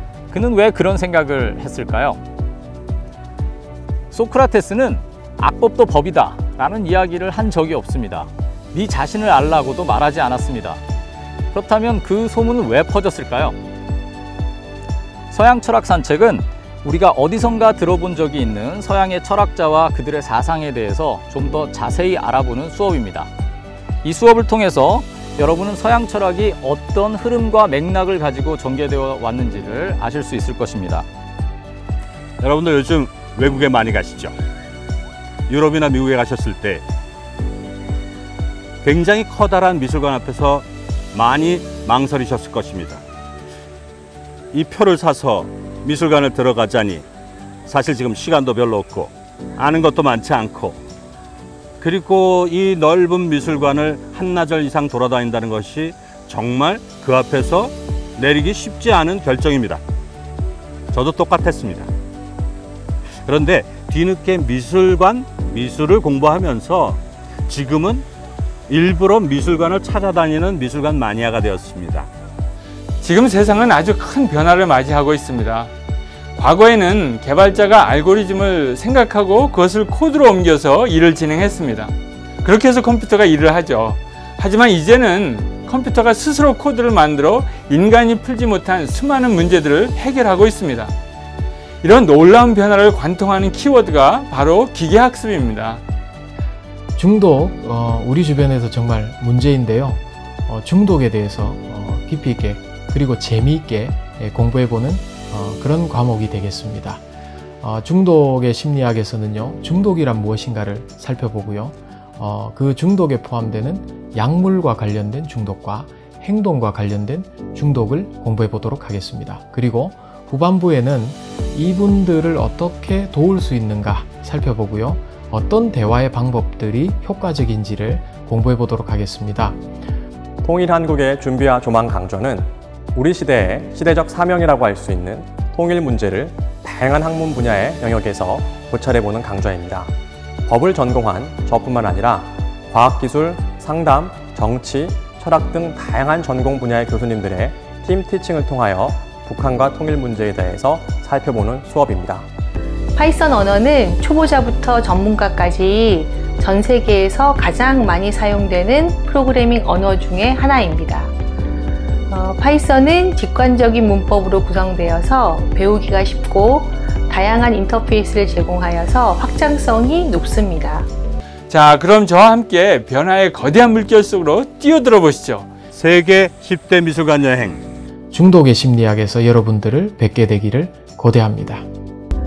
그는 왜 그런 생각을 했을까요? 소크라테스는 악법도 법이다 라는 이야기를 한 적이 없습니다. 네 자신을 알라고도 말하지 않았습니다. 그렇다면 그 소문은 왜 퍼졌을까요? 서양 철학 산책은 우리가 어디선가 들어본 적이 있는 서양의 철학자와 그들의 사상에 대해서 좀 더 자세히 알아보는 수업입니다. 이 수업을 통해서 여러분은 서양 철학이 어떤 흐름과 맥락을 가지고 전개되어 왔는지를 아실 수 있을 것입니다. 여러분들 요즘 외국에 많이 가시죠? 유럽이나 미국에 가셨을 때 굉장히 커다란 미술관 앞에서 많이 망설이셨을 것입니다. 이 표를 사서 미술관을 들어가자니 사실 지금 시간도 별로 없고 아는 것도 많지 않고 그리고 이 넓은 미술관을 한나절 이상 돌아다닌다는 것이 정말 그 앞에서 내리기 쉽지 않은 결정입니다. 저도 똑같았습니다. 그런데 뒤늦게 미술관, 미술을 공부하면서 지금은 일부러 미술관을 찾아다니는 미술관 마니아가 되었습니다. 지금 세상은 아주 큰 변화를 맞이하고 있습니다. 과거에는 개발자가 알고리즘을 생각하고 그것을 코드로 옮겨서 일을 진행했습니다. 그렇게 해서 컴퓨터가 일을 하죠. 하지만 이제는 컴퓨터가 스스로 코드를 만들어 인간이 풀지 못한 수많은 문제들을 해결하고 있습니다. 이런 놀라운 변화를 관통하는 키워드가 바로 기계학습입니다. 중독, 어, 우리 주변에서 정말 문제인데요. 어, 중독에 대해서 어, 깊이 있게 그리고 재미있게 예, 공부해보는 어, 그런 과목이 되겠습니다. 어, 중독의 심리학에서는요, 중독이란 무엇인가를 살펴보고요. 어, 그 중독에 포함되는 약물과 관련된 중독과 행동과 관련된 중독을 공부해 보도록 하겠습니다. 그리고 후반부에는 이분들을 어떻게 도울 수 있는가 살펴보고요. 어떤 대화의 방법들이 효과적인지를 공부해 보도록 하겠습니다. 통일 한국의 준비와 조망 강좌는 우리 시대의 시대적 사명이라고 할 수 있는 통일 문제를 다양한 학문 분야의 영역에서 고찰해보는 강좌입니다. 법을 전공한 저뿐만 아니라 과학기술, 상담, 정치, 철학 등 다양한 전공 분야의 교수님들의 팀 티칭을 통하여 북한과 통일 문제에 대해서 살펴보는 수업입니다. 파이썬 언어는 초보자부터 전문가까지 전 세계에서 가장 많이 사용되는 프로그래밍 언어 중에 하나입니다. 어, 파이썬은 직관적인 문법으로 구성되어서 배우기가 쉽고 다양한 인터페이스를 제공하여서 확장성이 높습니다. 자, 그럼 저와 함께 변화의 거대한 물결 속으로 뛰어들어 보시죠. 세계 10대 미술관 여행 중독의 심리학에서 여러분들을 뵙게 되기를 고대합니다.